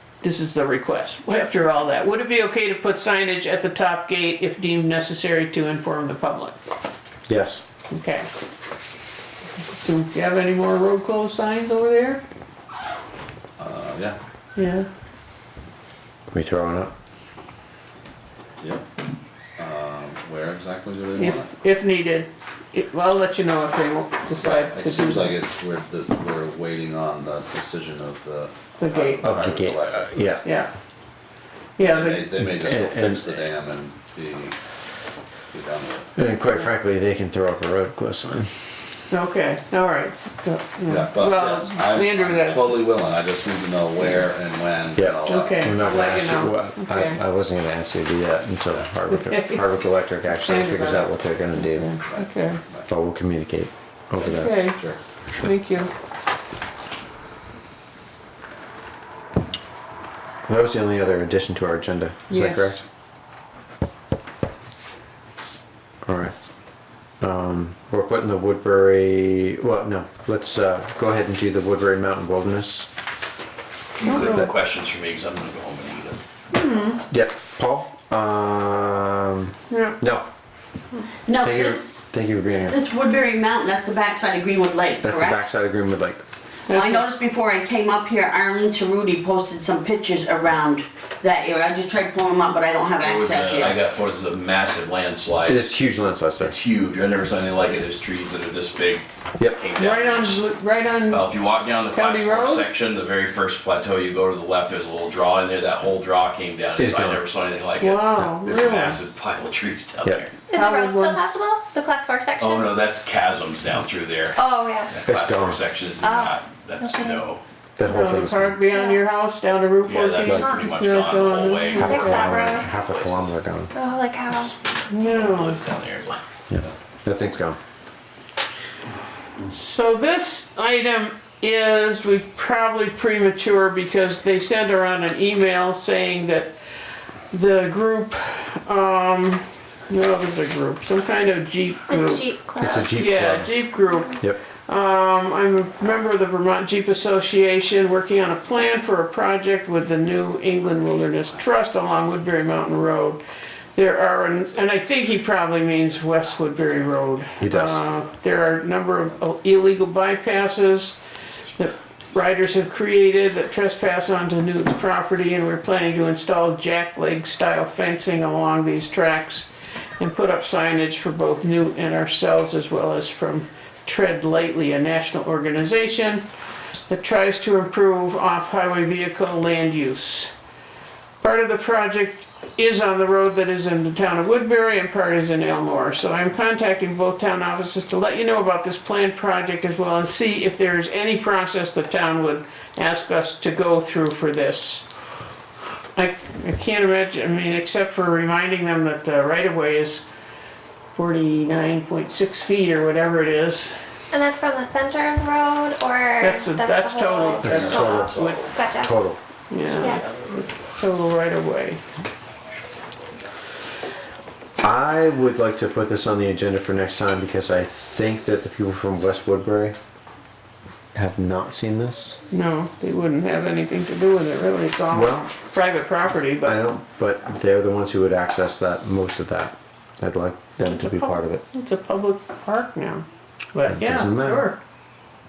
this is the request, after all that, would it be okay to put signage at the top gate if deemed necessary to inform the public? Yes. Okay. So do you have any more road closed signs over there? Uh, yeah, Yeah. We throwing up? yep. Um, where exactly do they want it? If, if needed, It- well, I'll let you know if they won't decide to do It seems like it's, we're, the- we're waiting on the decision of the. The uh, gate. Of the Harbor gate, Collector. yeah. Yeah. Yeah, They, but, they may just go And- and- fix the dam and be, be done with And quite frankly, they can throw up a road close sign. okay, all right. So, it. Yeah, but Hmm. Well, yes, I'm Andrew, I'm that, totally willing, I just need to know where and when Yeah. and all that. Okay. I'm not gonna Let you ask know. you, what- Okay. I, I wasn't gonna ask you to do that until Harbor, Okay. Harbor Electric actually Sorry figures about out what they're gonna do. okay, But we'll communicate over that. okay, Sure. thank you. That was the only other addition to our agenda, is Yes. that correct? Alright. Um, we're putting the Woodbury, well, no, let's, uh, go ahead and do the Woodbury Mountain Wilderness. You could no. have questions for me, because I'm gonna go home and eat it. Yep, Paul, um, Yeah, no, No, thank you, this, thank you for being here. this Woodbury Mountain, that's the backside of Greenwood Lake, That's the correct? backside of Greenwood Lake. Well, That's I it. noticed before I came up here, Arlene Tarudy posted some pictures around that area. I just tried pulling them up, but I don't have It was, access uh, I yet. got photos of massive landslides. It's huge landslides there. It's huge. I never saw anything like it. There's trees that are this big. Yep. Came down. right It's- on, right on, Well, if you walk down the County class four Road? section, the very first plateau, you go to the left, there's a little draw in there. That whole draw came down. It's I gone. never saw anything like it. Wow, There's really? a massive pile of trees down Yeah. there. Is the How would road still one- passable? The class four section? Oh no, that's chasms down through there. Oh, yeah. That class gone. four section is not. That's okay. no. That whole down thing the is park uh, beyond your house, down to Route Yeah, fourteen. that's pretty much gone the whole way. Yeah. half a Fix that kilometer, road. half a kilometer gone. Oh, like how? No, Live down there. It's like- Yeah, that thing's gone. so this item is, we probably premature because they sent around an email saying that the group, um, no, it was a group, some kind of Jeep The group. Jeep Club. It's a Jeep Yeah, club. Jeep group Yep, Um, I'm a member of the Vermont Jeep Association, working on a plan for a project with the New England Wilderness Trust along Woodbury Mountain Road. There are, and I think he probably means West Woodbury Road. He does. Uh, There are a number of illegal bypasses that riders have created that trespass onto Newton's property, and we're planning to install jackleg-style fencing along these tracks and put up signage for both Newt and ourselves, as well as from Tread Lightly, a national organization that tries to improve off-highway vehicle land use. Part of the project is on the road that is in the town of Woodbury and part is in Elmore. So I'm contacting both town offices to let you know about this planned project as well and see if there is any process the town would ask us to go through for this. I, I can't imagine, I mean, except for reminding them that the right of way is forty-nine point six feet or whatever it is. And that's from the center of the road or? That's, a- the that's whole- total, That's that's total. total, with- Gotcha. total. yeah, Yeah. total right of way. I would like to put this on the agenda for next time because I think that the people from West Woodbury have not seen this. No, they wouldn't have anything to do with it, really, it's all Well- private property, I but don't, but they're the ones who would access that, most of that. I'd like them to be part of it. it's a public park now. But It yeah, doesn't matter. sure.